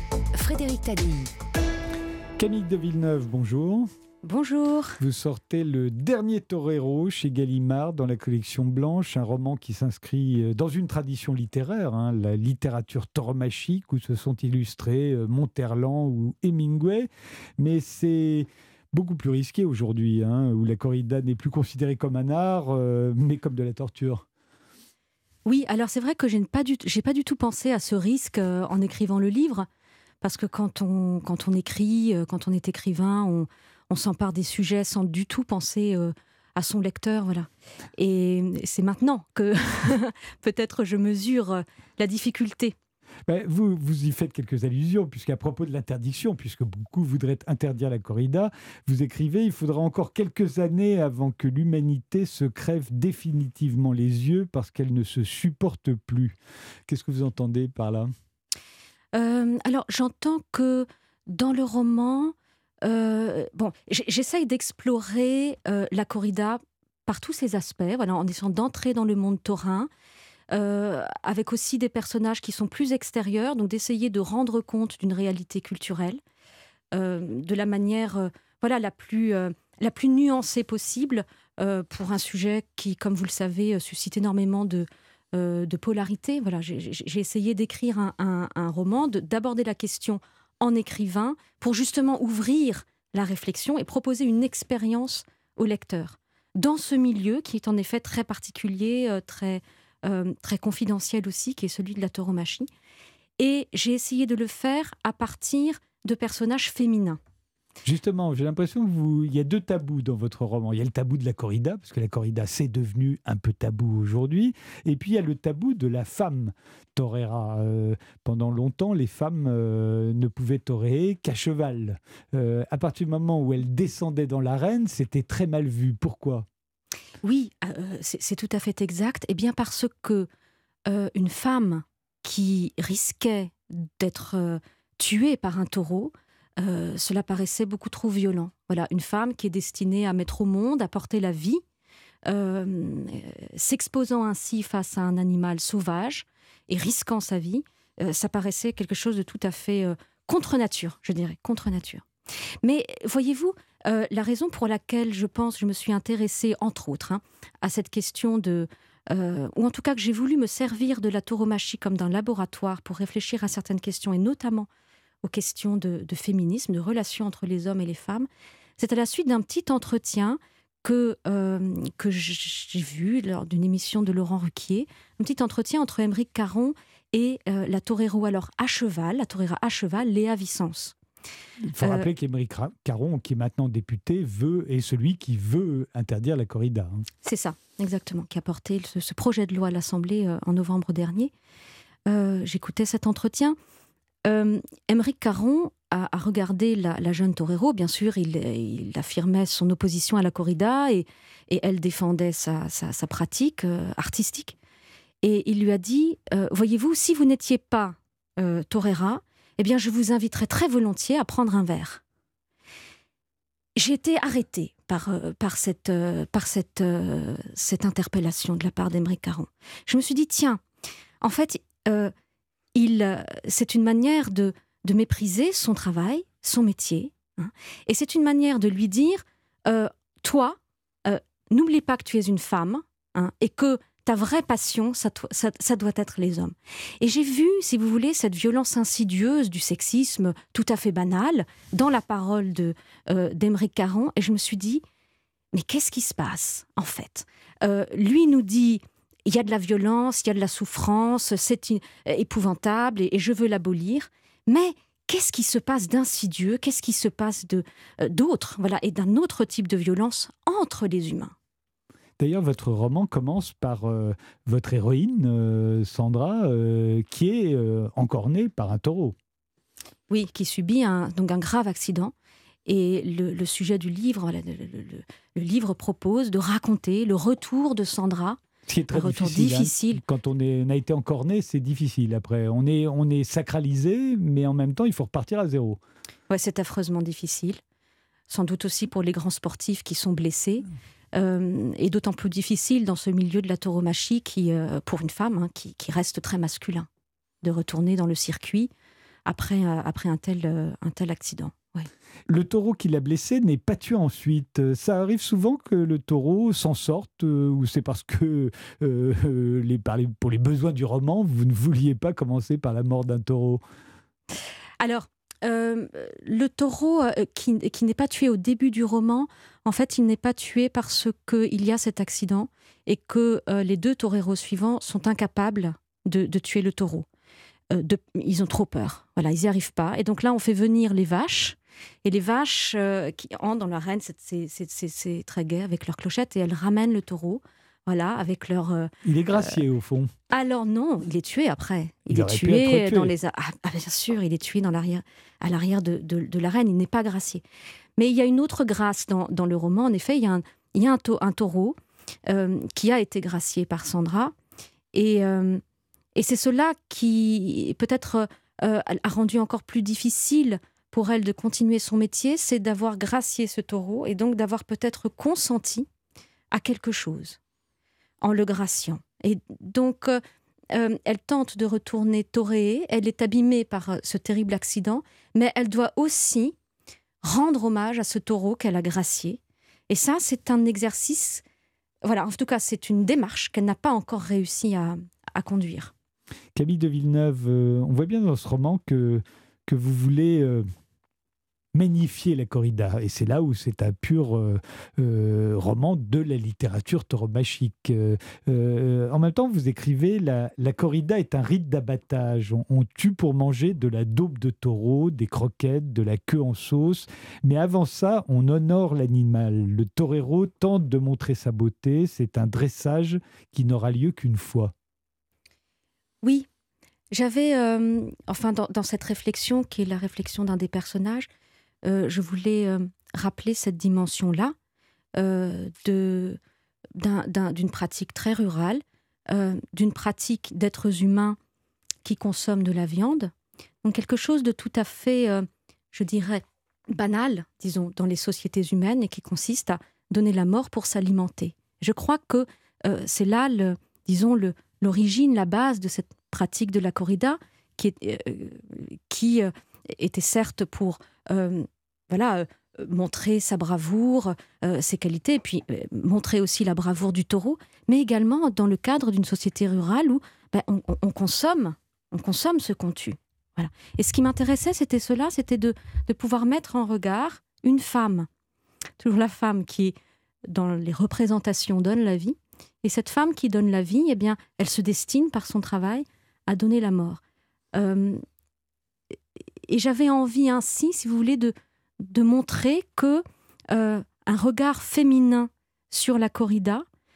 Frédéric Tadei. Camille de Villeneuve, bonjour. Bonjour. Vous sortez le dernier Torero chez Gallimard dans la collection Blanche, un roman qui s'inscrit euh, dans une tradition littéraire, hein, la littérature tauromachique, où se sont illustrés euh, Monterland ou Hemingway. Mais c'est beaucoup plus risqué aujourd'hui, hein, où la corrida n'est plus considérée comme un art, euh, mais comme de la torture. Oui, alors c'est vrai que je n'ai pas, du- pas du tout pensé à ce risque euh, en écrivant le livre, parce que quand on, écrit, euh, quand on est écrivain, on, on s'empare des sujets sans du tout penser euh, à son lecteur. Voilà. Et c'est maintenant que peut-être je mesure la difficulté. Ben, vous, vous y faites quelques allusions, puisqu'à propos de l'interdiction, puisque beaucoup voudraient interdire la corrida, vous écrivez il faudra encore quelques années avant que l'humanité se crève définitivement les yeux parce qu'elle ne se supporte plus. Qu'est-ce que vous entendez par là? Euh, alors, j'entends que dans le roman, euh, bon, j'essaye d'explorer euh, la corrida par tous ses aspects, voilà, en essayant d'entrer dans le monde taurin, euh, avec aussi des personnages qui sont plus extérieurs, donc d'essayer de rendre compte d'une réalité culturelle euh, de la manière, euh, voilà, la plus, la plus nuancée possible pour un sujet qui, comme vous le savez, suscite énormément de, de polarité. Voilà, j'ai- essayé d'écrire un, un- un roman, de- d'aborder la question en écrivain pour justement ouvrir la réflexion et proposer une expérience au lecteur dans ce milieu qui est en effet très particulier, très, euh, très confidentiel aussi, qui est celui de la tauromachie. Et j'ai essayé de le faire à partir de personnages féminins. Justement, j'ai l'impression qu'il y a deux tabous dans votre roman. Il y a le tabou de la corrida, parce que la corrida, c'est devenu un peu tabou aujourd'hui. Et puis, il y a le tabou de la femme torera. Euh, pendant longtemps, les femmes euh, ne pouvaient toréer qu'à cheval. À partir du moment où elles descendaient dans l'arène, c'était très mal vu. Pourquoi? Oui, euh, c'est c'est tout à fait exact. Et bien parce que euh, une femme qui risquait d'être euh, tuée par un taureau, euh, cela paraissait beaucoup trop violent. Voilà, une femme qui est destinée à mettre au monde, à porter la vie, euh, euh, s'exposant ainsi face à un animal sauvage et risquant sa vie, euh, ça paraissait quelque chose de tout à fait euh, contre nature, je dirais, contre nature. Mais voyez-vous, euh, la raison pour laquelle je pense, je me suis intéressée, entre autres, hein, à cette question de, euh, ou en tout cas que j'ai voulu me servir de la tauromachie comme d'un laboratoire pour réfléchir à certaines questions, et notamment aux questions de, féminisme, de relations entre les hommes et les femmes, c'est à la suite d'un petit entretien que, euh, que j'ai vu lors d'une émission de Laurent Ruquier, un petit entretien entre Émeric Caron et la torero alors à cheval, la torera à cheval, Léa Vicence. Il faut Euh, rappeler qu'Émeric Caron, qui est maintenant député, veut, est celui qui veut interdire la corrida. hein. C'est ça, exactement, qui a porté ce, ce projet de loi à l'Assemblée euh, en novembre dernier. Euh, J'écoutais cet entretien. Émeric Caron a, a regardé la, la jeune torero. Bien sûr, il, il affirmait son opposition à la corrida et, et elle défendait sa, sa- sa pratique artistique. Et il lui a dit Voyez-vous, si vous n'étiez pas torera, eh bien, je vous inviterais très volontiers à prendre un verre. J'ai été arrêtée par, euh, par, cette, euh, par cette, euh, cette interpellation de la part d'Émeric Caron. Je me suis dit, tiens, en fait, il, c'est une manière de, de mépriser son travail, son métier, hein, et c'est une manière de lui dire, toi, n'oublie pas que tu es une femme, hein, et que ta vraie passion, ça, doit être les hommes. Et j'ai vu, si vous voulez, cette violence insidieuse du sexisme tout à fait banal dans la parole de, euh, Caron, et je me suis dit, mais qu'est-ce qui se passe, en fait? Euh, Lui nous dit, il y a de la violence, il y a de la souffrance, c'est euh, épouvantable, et, je veux l'abolir, mais qu'est-ce qui se passe d'insidieux, qu'est-ce qui se passe de, euh, d'autre, voilà, et d'un autre type de violence entre les humains D'ailleurs, votre roman commence par euh, votre héroïne, euh, Sandra, euh, qui est euh, encornée par un taureau. Oui, qui subit un, donc un grave accident. Et le, le sujet du livre, le, le- le- le livre propose de raconter le retour de Sandra. Ce qui est très Un retour difficile. hein. difficile. Quand on, est, on a été encorné, c'est difficile. Après, on est, on est sacralisé, mais en même temps, il faut repartir à zéro. Ouais, c'est affreusement difficile. Sans doute aussi pour les grands sportifs qui sont blessés. Euh, et d'autant plus difficile dans ce milieu de la tauromachie qui, euh, pour une femme, hein, qui, qui reste très masculin. de retourner dans le circuit après, après un, tel, un tel accident. Le taureau qui l'a blessé n'est pas tué ensuite. Ça arrive souvent que le taureau s'en sorte, ou c'est parce que les, pour les besoins du roman, vous ne vouliez pas commencer par la mort d'un taureau? Alors, euh, le taureau euh, qui, n'est pas tué au début du roman, en fait, il n'est pas tué parce qu'il y a cet accident et que euh, les deux toreros suivants sont incapables de, tuer le taureau. ils ont trop peur. Voilà, ils n'y arrivent pas. Et donc là, on fait venir les vaches. Et les vaches qui entrent dans l'arène, c'est très gai avec leurs clochettes et elles ramènent le taureau voilà, avec leur. Euh, il est gracié au fond. Alors non, il est tué après. Il, est tué, dans les. Ah, ah, bien sûr, il est tué dans l'arrière, à l'arrière de, de, la reine. Il n'est pas gracié. Mais il y a une autre grâce dans, dans le roman. En effet, il y a un, il y a un, un taureau euh, qui a été gracié par Sandra, et, euh, et c'est cela qui peut-être a rendu encore plus difficile pour elle de continuer son métier, c'est d'avoir gracié ce taureau et donc d'avoir peut-être consenti à quelque chose en le graciant. Et donc, euh, euh, elle tente de retourner toréer, elle est abîmée par euh, ce terrible accident, mais elle doit aussi rendre hommage à ce taureau qu'elle a gracié. Et ça, c'est un exercice, voilà, en tout cas, c'est une démarche qu'elle n'a pas encore réussi à, conduire. Camille de Villeneuve, on voit bien dans ce roman que, que vous voulez magnifier la corrida. Et c'est là où c'est un pur euh, euh, roman de la littérature tauromachique. Euh, en même temps, vous écrivez la, la corrida est un rite d'abattage. On, tue pour manger de la daube de taureau, des croquettes, de la queue en sauce. Mais avant ça, on honore l'animal. Le torero tente de montrer sa beauté. C'est un dressage qui n'aura lieu qu'une fois. Oui, j'avais, enfin, dans, cette réflexion, qui est la réflexion d'un des personnages, euh, je voulais euh, rappeler cette dimension-là euh, d'une pratique très rurale, d'une pratique d'êtres humains qui consomment de la viande. Donc quelque chose de tout à fait, je dirais, banal, disons, dans les sociétés humaines et qui consiste à donner la mort pour s'alimenter. Je crois que c'est là, le, disons, l'origine, la base de cette pratique de la corrida, qui, qui était certes pour euh, voilà, euh, montrer sa bravoure, euh, ses qualités, et puis montrer aussi la bravoure du taureau, mais également dans le cadre d'une société rurale où ben, on, consomme, on consomme ce qu'on tue. Voilà. Et ce qui m'intéressait, c'était cela, c'était de, de pouvoir mettre en regard une femme, toujours la femme qui, dans les représentations, donne la vie, et cette femme qui donne la vie, eh bien, elle se destine par son travail à donner la mort et j'avais envie ainsi, si vous voulez, de, montrer que euh, un regard féminin sur la corrida